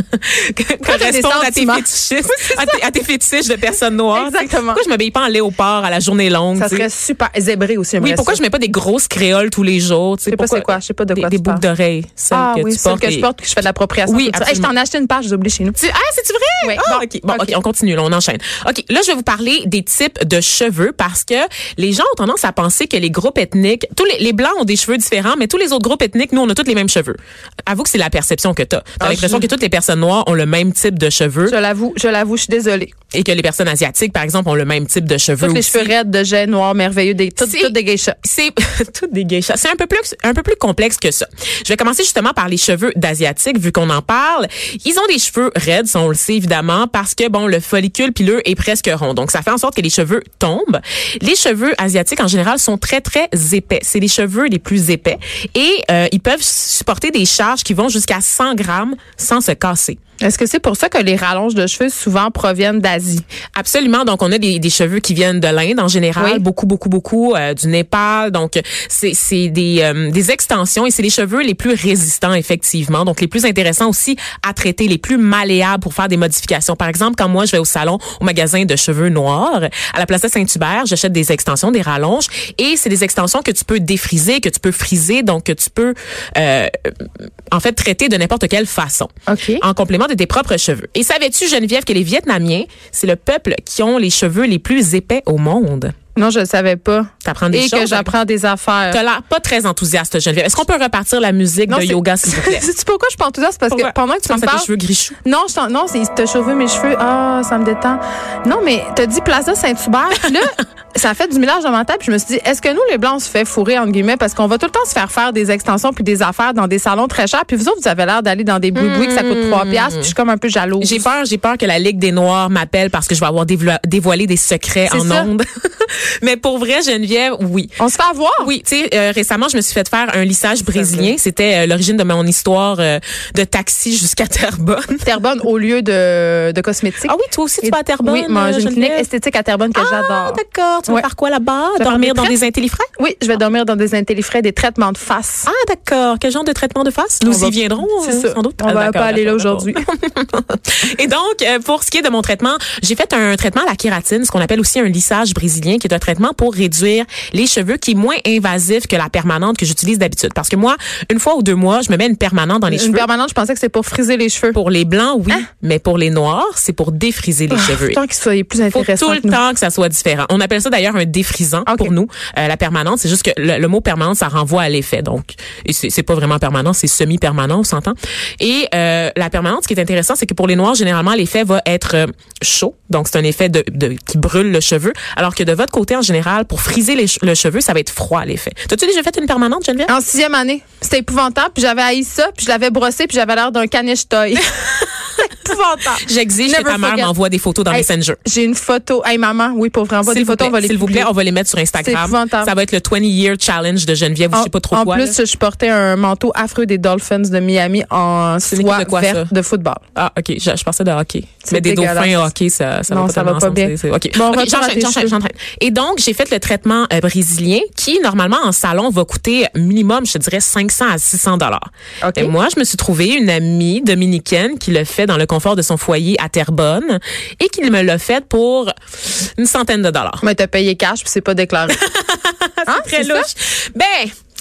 t'as des correspondre à tes sentiments? fétichistes, à, tes, à tes fétiches de personnes noires. tu sais. Exactement. Pourquoi je m'habille pas en léopard à la journée longue Ça tu serait sais? super zébré aussi. Oui, pourquoi je mets pas des grosses créoles tous les jours? Je sais pas c'est quoi, je sais pas de quoi Des, tu boucles parles. d'oreilles, celles ah que oui, tu celle portes. que et- je porte que je fais de l'appropriation. Oui, tout ça. Hey, je absolument. t'en ai acheté une page, j'ai oublié chez nous. Tu- Ah, c'est-tu Oui, vrai? Ah, bon, OK. Bon, OK. OK, on continue, là, on enchaîne. OK, là, je vais vous parler des types de cheveux parce que les gens ont tendance à penser que les groupes ethniques, tous les, les Blancs ont des cheveux différents, mais tous les autres groupes ethniques, nous, on a tous les mêmes cheveux. Avoue que c'est la perception que t'as. T'as Ah, l'impression je- que toutes les personnes noires ont le même type de cheveux Je l'avoue, je l'avoue, je suis désolée. et que les personnes asiatiques, par exemple, ont le même type de cheveux Toutes les aussi. cheveux raides de jet noirs merveilleux, des, toutes, Si. toutes des geishas. c'est tout des geishas. C'est un peu plus un peu plus complexe que ça. Je vais commencer justement par les cheveux d'asiatiques vu qu'on en parle. Ils ont des cheveux raides, ça, on le sait évidemment parce que bon le follicule pileux est presque rond. Donc ça fait en sorte que les cheveux tombent. Les cheveux asiatiques en général sont très très épais. C'est les cheveux les plus épais et euh, ils peuvent supporter des charges qui vont jusqu'à 100 grammes sans se casser. Est-ce que c'est pour ça que les rallonges de cheveux souvent proviennent d'Asie? Absolument. Donc, on a des, des cheveux qui viennent de l'Inde en général, Oui. beaucoup, beaucoup, beaucoup, euh, du Népal. Donc, c'est c'est des, euh, des extensions et c'est les cheveux les plus résistants, effectivement. Donc, les plus intéressants aussi à traiter, les plus malléables pour faire des modifications. Par exemple, quand moi, je vais au salon, au magasin de cheveux noirs, à la place de Saint-Hubert, j'achète des extensions, des rallonges et c'est des extensions que tu peux défriser, que tu peux friser, donc que tu peux, euh, en fait, traiter de n'importe quelle façon OK. en complément de tes propres cheveux. Et savais-tu, Geneviève, que les Vietnamiens, c'est le peuple qui ont les cheveux les plus épais au monde? Non, je le savais pas. T'apprends des Et choses. hein. que j'apprends des affaires. T'as l'air pas très enthousiaste, Geneviève. Est-ce qu'on peut repartir la musique Non, de c'est- yoga, s'il vous plaît? Sais-tu pourquoi je pense tout ça? C'est parce Pourquoi? que pendant que tu, penses me à parles. tes cheveux grichous? Non, je t'en- non, c'est te cheveux, mes cheveux. Ah, ça me détend. Non, mais t'as dit Plaza Saint-Hubert. Puis là, ça a fait du mélange dans ma tête. Puis je me suis dit, est-ce que nous, les Blancs, on se fait fourrer, entre guillemets, parce qu'on va tout le temps se faire faire des extensions puis des affaires dans des salons très chers. Puis vous autres, vous avez l'air d'aller dans des boui-boui que ça coûte 3 piastres. Puis je suis comme un peu jalouse. Mmh. J'ai peur, j'ai peur que la Ligue des Noirs m'appelle parce que je vais avoir dévoi- dévoilé des secrets C'est en ça. ondes. Mais pour vrai, Geneviève, oui. On se fait avoir. Oui, tu sais, euh, récemment, je me suis fait faire un lissage brésilien. C'était euh, l'origine de mon histoire euh, de taxi jusqu'à Terrebonne. Terrebonne au lieu de, de cosmétiques. Ah oui, toi aussi, tu vas à Terrebonne? Oui, moi, j'ai euh, une clinique Geneviève? esthétique à Terrebonne que Ah, j'adore. d'accord. Tu vas Ouais. faire quoi là-bas? Je vais Dormir faire des dans des intellifrais? Oui, je vais dormir dans des intellifrais, des traitements de face. Ah, d'accord. Quel genre de traitement de face? On Nous y va- viendrons, C'est euh, ça. sans doute. On Ah, va d'accord, pas aller là d'accord, d'accord. aujourd'hui. Et donc, euh, pour ce qui est de mon traitement, j'ai fait un traitement à la kératine, ce qu'on appelle aussi un lissage brésilien, qui est un traitement pour réduire les cheveux, qui est moins invasif que la permanente que j'utilise d'habitude. Parce que moi, une fois ou deux mois, je me mets une permanente dans les Une cheveux. Hein? permanente, je pensais que c'est pour friser les cheveux. Pour les blancs, oui, mais pour les noirs, c'est pour défriser les cheveux. Tant qu'ils soient plus Faut intéressants. tout le que nous. temps que ça soit différent. On appelle ça d'ailleurs un défrisant Ok. pour nous. Euh, la permanente, c'est juste que le, le mot permanente, ça renvoie à l'effet. Donc, et c'est c'est pas vraiment permanent, c'est semi-permanent, on s'entend. Et euh, la permanente, ce qui est intéressant, c'est que pour les noirs, généralement, l'effet va être euh, chaud. Donc, c'est un effet de, de- qui brûle le cheveu. Alors que de votre côté, en général, pour friser les che- le cheveu, ça va être froid l'effet. T'as-tu déjà fait une permanente, Geneviève? En sixième année, c'était épouvantable, puis j'avais haï ça, puis je l'avais brossé, puis j'avais l'air d'un caniche toy. c'était épouvantable. J'exige que Never ta mère forget. m'envoie des photos dans Hey, Messenger. J'ai une photo. Hey maman, oui, pour vraiment des S'il vous, photos, plaît, on va les s'il vous plaît, publier. on va les mettre sur Instagram. épouvantable. Ça va être le 20-year challenge de Geneviève ou je sais pas trop en quoi. là. plus, je portais un manteau affreux des Dolphins de Miami en une soie équipe de quoi, verte ça? de football. Ah, OK. Je, je pensais de hockey. C'est Mais des dégueulasse. dauphins au hockey, ça, ça Non, va pas, ça va tellement pas ensemble, bien. c'est- c'est- OK. Bon, OK, retour à j'enchaîne, tes j'enchaîne, cheveux. j'enchaîne. Et donc, j'ai fait le traitement euh, brésilien qui, normalement, en salon, va coûter minimum, je te dirais, 500 à 600 dollars. OK. Et moi, je me suis trouvé une amie dominicaine qui le fait dans le confort de son foyer à Terrebonne et qui me l'a fait pour une centaine de dollars. Mais t'as payé cash, puis c'est pas déclaré. Hein, Très c'est ça? louche. Ben,